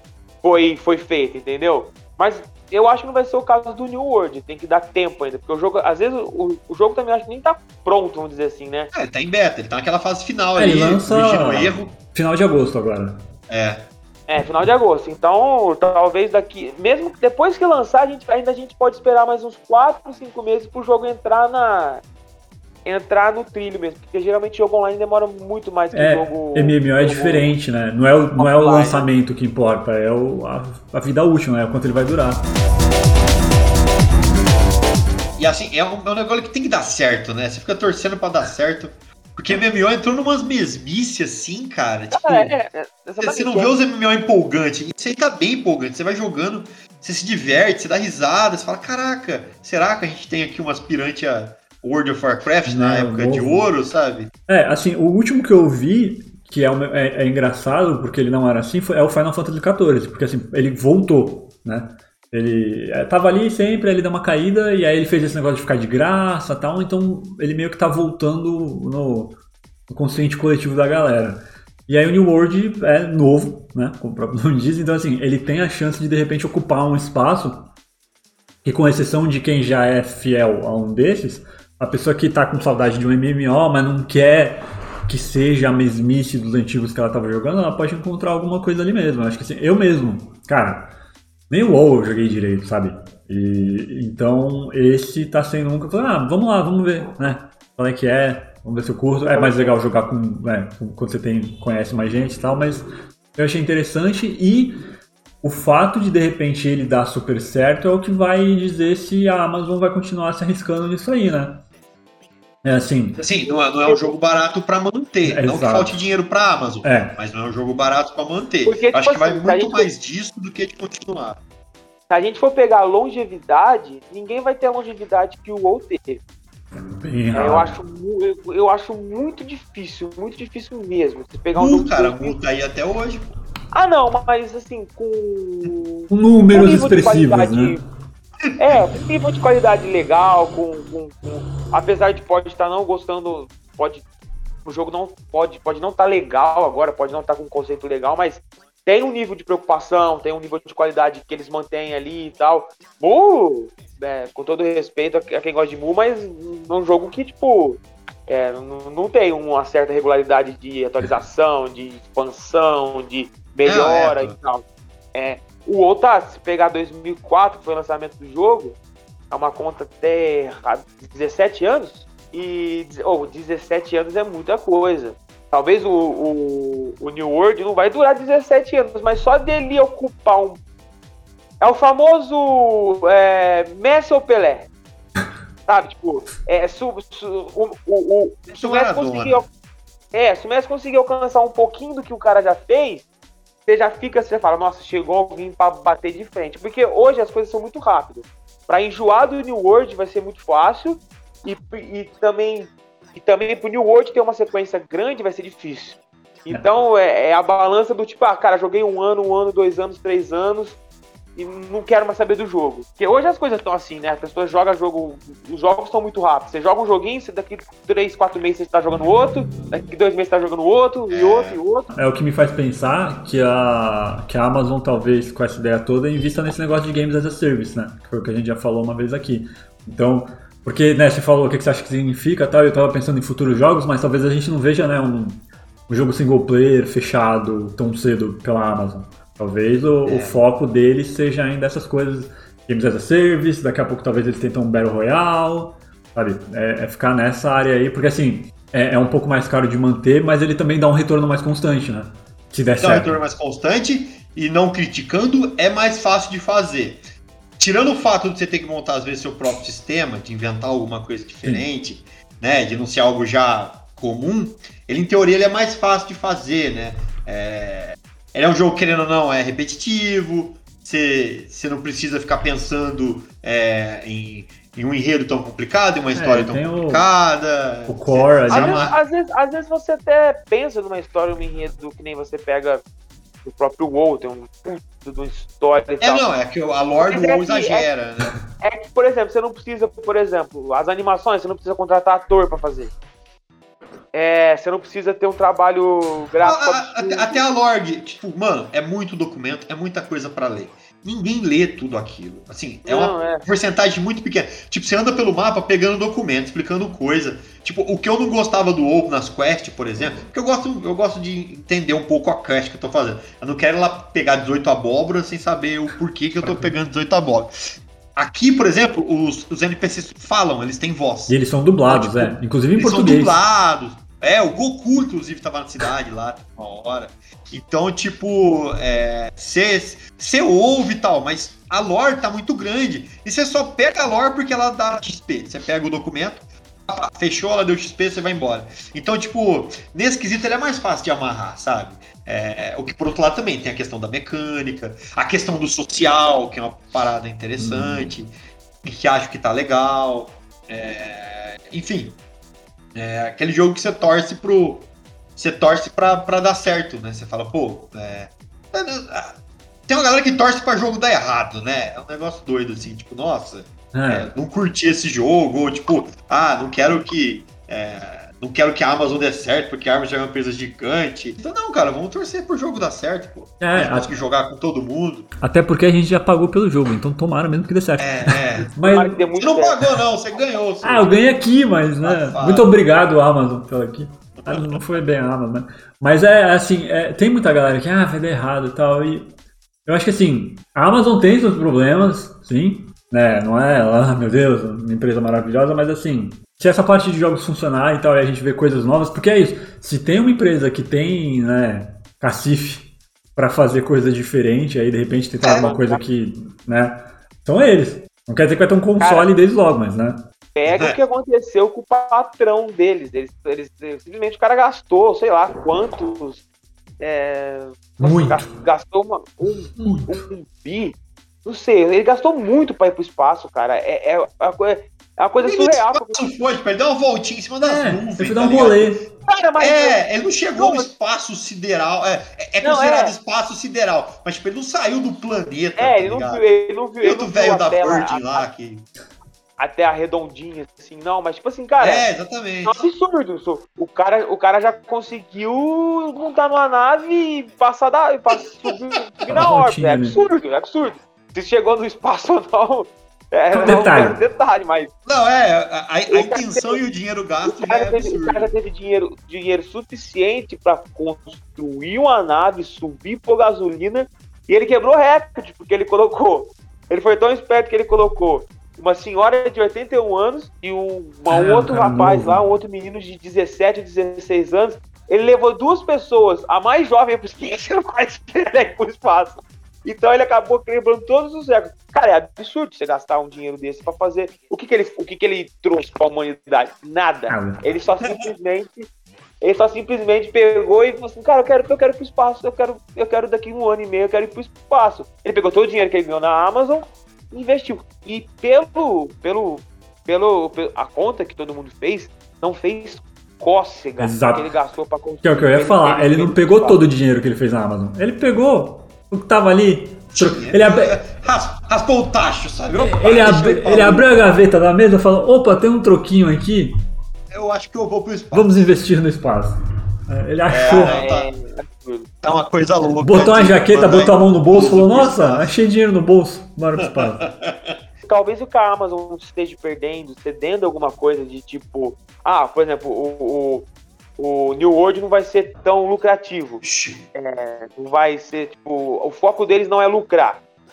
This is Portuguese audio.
foi, foi feito, entendeu? Mas eu acho que não vai ser o caso do New World, tem que dar tempo ainda, porque o jogo, às vezes, o, o jogo também acho que nem tá pronto, vamos dizer assim, né? É, ele tá em beta, ele tá naquela fase final É, ali, ele lança- corrigindo erro. Final de agosto agora. É. É, final de agosto. Então, talvez daqui. Mesmo depois que lançar, a gente, ainda a gente pode esperar mais uns 4, 5 meses pro jogo entrar na. Entrar no trilho mesmo. Porque geralmente jogo online demora muito mais que É, jogo. MMO é diferente, né? Não é o, não é o lançamento que importa, é o, a, a vida útil, né? O quanto ele vai durar. E assim, é um, é um negócio que tem que dar certo, né? Você fica torcendo pra dar certo. Porque MMO entrou numas mesmices assim, cara. Tipo, Ah, é, é, você não exatamente, vê os MMO empolgantes. Isso aí tá bem empolgante. Você vai jogando, você se diverte, você dá risada, você fala, caraca, será que a gente tem aqui um aspirante a World of Warcraft na Não, época de novo. ouro, sabe? É, assim, o último que eu vi, que é, é- é engraçado, porque ele não era assim, foi, é o Final Fantasy XIV, porque assim, ele voltou, né? Ele é, tava ali sempre, ele deu uma caída, e aí ele fez esse negócio de ficar de graça e tal, então ele meio que tá voltando no, no consciente coletivo da galera. E aí o New World é novo, né? Como o próprio nome diz, então assim, ele tem a chance de de repente ocupar um espaço que com exceção de quem já é fiel a um desses, a pessoa que tá com saudade de um MMO, mas não quer que seja a mesmice dos antigos que ela tava jogando, ela pode encontrar alguma coisa ali mesmo. Acho que assim, eu mesmo, cara, nem o WoW eu joguei direito, sabe? E então esse tá sendo um que eu falei, ah, vamos lá, vamos ver, né? Qual é que é, vamos ver se eu curto. É mais legal jogar com, né, com- quando você tem, conhece mais gente e tal, mas eu achei interessante e o fato de de repente ele dar super certo é o que vai dizer se a Amazon vai continuar se arriscando nisso aí, né? É assim, Assim, não é, não é um jogo barato pra manter. É, não que exato. falte dinheiro pra Amazon. é, Mas não é um jogo barato pra manter. Porque, Acho tipo que vai assim, a muito gente- mais disso do que de continuar. Se a gente for pegar longevidade, ninguém vai ter a longevidade que o WoW teve. bem É, raro. eu, acho, mu- eu, eu acho muito difícil, muito difícil mesmo. Você pegar um Uh, cara, 2000 Mu tá aí até hoje. Ah, não, mas assim, com. Com números com expressivos, né? qualidade- É, com nível de qualidade legal, com, com- com- apesar de pode estar não gostando, pode o jogo não pode pode não estar legal agora, pode não estar com um conceito legal, mas tem um nível de preocupação, tem um nível de qualidade que eles mantêm ali e tal. Mu, é, com todo respeito a quem gosta de Mu, mas é um jogo que tipo é, não, não tem uma certa regularidade de atualização, de expansão, de melhora É, é. e tal. É, o outro, tá, se pegar 2004, que foi o lançamento do jogo, é uma conta até há 17 anos. E oh, 17 anos é muita coisa. Talvez o, o, o New World não vai durar 17 anos, mas só dele ocupar um. É o famoso é, Messi ou Pelé. Sabe, tipo, é, su, su, o, o, o, se o Messi conseguir. É, se o Messi conseguir alcançar um pouquinho do que o cara já fez, você já fica, você fala, nossa, chegou alguém pra bater de frente. Porque hoje as coisas são muito rápidas. Pra enjoar do New World vai ser muito fácil. E, e também e também pro New World ter uma sequência grande vai ser difícil. Então é, é a balança do tipo, ah, cara, joguei um ano, um ano, dois anos, três anos e não quero mais saber do jogo. Porque hoje as coisas estão assim, né? As pessoas jogam jogo. Os jogos estão muito rápidos. Você joga um joguinho, você daqui três, quatro meses você tá jogando outro, daqui dois meses você tá jogando outro, e outro, e outro. É o que me faz pensar que a, que a Amazon, talvez, com essa ideia toda, invista nesse negócio de Games as a Service, né? Que foi o que a gente já falou uma vez aqui. Então, porque, né, você falou o que você acha que significa tal, eu tava pensando em futuros jogos, mas talvez a gente não veja, né, um, um jogo single player fechado tão cedo pela Amazon. Talvez o, o foco deles seja ainda essas coisas, Games as a Service, daqui a pouco talvez eles tentam um Battle Royale, sabe? É, é ficar nessa área aí, porque assim, é, é um pouco mais caro de manter, mas ele também dá um retorno mais constante, né? Se der Dá um certo. retorno mais constante e não criticando, é mais fácil de fazer. Tirando o fato de você ter que montar, às vezes, seu próprio sistema, de inventar alguma coisa diferente, né? De não ser algo já comum, ele, em teoria, ele é mais fácil de fazer, né? É, Ele é um jogo, querendo ou não, é repetitivo, você, você não precisa ficar pensando é, em, em um enredo tão complicado, em uma história tão tem o- complicada. o core ali. Às Você- vezes, às, vezes, às vezes você até pensa numa história, um enredo que nem você pega do próprio WoW, tem um puto de uma história e É, tal. não, é que a lore do é WoW exagera, né? É que, por exemplo, você não precisa, por exemplo, as animações, você não precisa contratar ator pra fazer. É, você não precisa ter um trabalho gráfico. A- a- absurdo. até, até a lore, tipo, mano, é muito documento, é muita coisa pra ler. Ninguém lê tudo aquilo. Assim, é Não, uma é. porcentagem muito pequena. Tipo, você anda pelo mapa pegando documento, explicando coisa. Tipo, o que eu não gostava do WoW nas quests, por exemplo, porque eu gosto, eu gosto de entender um pouco a quest que eu tô fazendo. Eu não quero ir lá pegar 18 abóboras sem saber o porquê que eu tô pegando 18 abóboras. Aqui, por exemplo, os, os NPCs falam, eles têm voz. E eles são dublados, Tipo, é. Inclusive em Eles português. são dublados. É, o Goku, inclusive, tava na cidade lá uma hora. Então, tipo, você ouve e tal, mas a lore tá muito grande. E você só pega a lore porque ela dá XP. Você pega o documento, fechou, ela deu XP, você vai embora. Então, tipo, nesse quesito ele é mais fácil de amarrar, sabe? É, o que por outro lado também tem a questão da mecânica, a questão do social, que é uma parada interessante, Uhum. que acho que tá legal. é, enfim, é aquele jogo que você torce pro. Você torce pra, pra dar certo, né? Você fala, pô, é, tem uma galera que torce pra jogo dar errado, né? É um negócio doido, assim, tipo, nossa, É. é, não curti esse jogo, ou tipo, ah, não quero que. é, não quero que a Amazon dê certo, porque a Amazon é uma empresa gigante. Então, não, cara, vamos torcer pro jogo dar certo, pô. É, a gente a- conseguir jogar com todo mundo. Até porque a gente já pagou pelo jogo, então tomara mesmo que dê certo. É, é. Mas, que Você não certo. pagou, não, você ganhou. ah, eu ganhei aqui, mas, né? Safado. Muito obrigado, Amazon, pelo aqui. Não foi bem a Amazon, né? Mas é assim, é, tem muita galera que, ah, vai dar errado e tal. E eu acho que assim, a Amazon tem seus problemas, sim. Né? Não é, ah, meu Deus, uma empresa maravilhosa, mas assim, se essa parte de jogos funcionar e tal, e a gente vê coisas novas, porque é isso. Se tem uma empresa que tem, né, cacife pra fazer coisa diferente, aí de repente tentar É. alguma coisa que, né, são eles. Não quer dizer que vai ter um console Cara, deles logo, mas, né? Pega É. o que aconteceu com o patrão deles. Eles, eles, eles- simplesmente o cara gastou, sei lá, quantos. É, Muito. gas- Gastou uma, um, um bi. Não sei, ele gastou muito pra ir pro espaço, cara. É, é, uma coisa- é uma coisa Ele surreal. espaço foi, tipo, ele deu uma voltinha em cima das É, nuvens. ele foi tá dar um rolê. Cara, mas É, ele não chegou Não, no espaço sideral. É, é, é Não, considerado é. espaço sideral. Mas, tipo, ele não saiu do planeta. É, tá ele não viu, ele não viu, ele não velho da tela, Virgin a, lá que. a terra redondinha, assim, não, mas tipo assim, cara, é, é exatamente. um absurdo. O cara, o cara já conseguiu montar numa nave e passar da. e passar- subir, subir na órbita. É né? absurdo, é absurdo. Se chegou no espaço ou não. É, Um não detalhe. é um detalhe, mas Não, é, a, a- O cara intenção teve- e o dinheiro o gasto já cara, é teve, o absurdo. cara já teve dinheiro, dinheiro suficiente pra construir uma nave, subir por gasolina, e ele quebrou recorde, porque ele colocou. Ele foi tão esperto que ele colocou uma senhora de 81 anos e um, uma- outro cara rapaz novo. lá, um outro menino de 17, 16 anos. Ele levou duas pessoas, a mais jovem pro espaço e a mais velha pro espaço. Então ele acabou quebrando todos os recordes. Cara, é absurdo você gastar um dinheiro desse pra fazer. O que, que ele, o que, que ele trouxe pra humanidade? Nada. Ele só simplesmente. Ele só simplesmente pegou e falou assim, cara, eu quero, eu quero ir pro espaço, eu quero, eu quero daqui um ano e meio, eu quero ir pro espaço. Ele pegou todo o dinheiro que ele ganhou na Amazon e investiu. E pelo, pelo, pelo, a conta que todo mundo fez, não fez cócega Exato. que ele gastou pra construir. Que é o que eu ia falar. Ele não fez pegou todo o dinheiro que ele fez na Amazon. Ele pegou o que tava ali. Ele, abre- Ras- raspou o tacho, sabe? Opa, ele, falar. ele abriu a gaveta da mesa e falou: opa, tem um troquinho aqui, Eu acho que eu vou pro espaço. vamos investir no espaço. É, Ele achou. É, É, absurdo. Tá uma coisa louca. Botou uma jaqueta, botou a mão no bolso, falou: Nossa, achei dinheiro no bolso, bora pro espaço. talvez o que a Amazon esteja perdendo, cedendo alguma coisa de tipo, ah, por exemplo, o, o, o New World não vai ser tão lucrativo. Ixi, Não vai ser, tipo, o foco deles não é lucrar.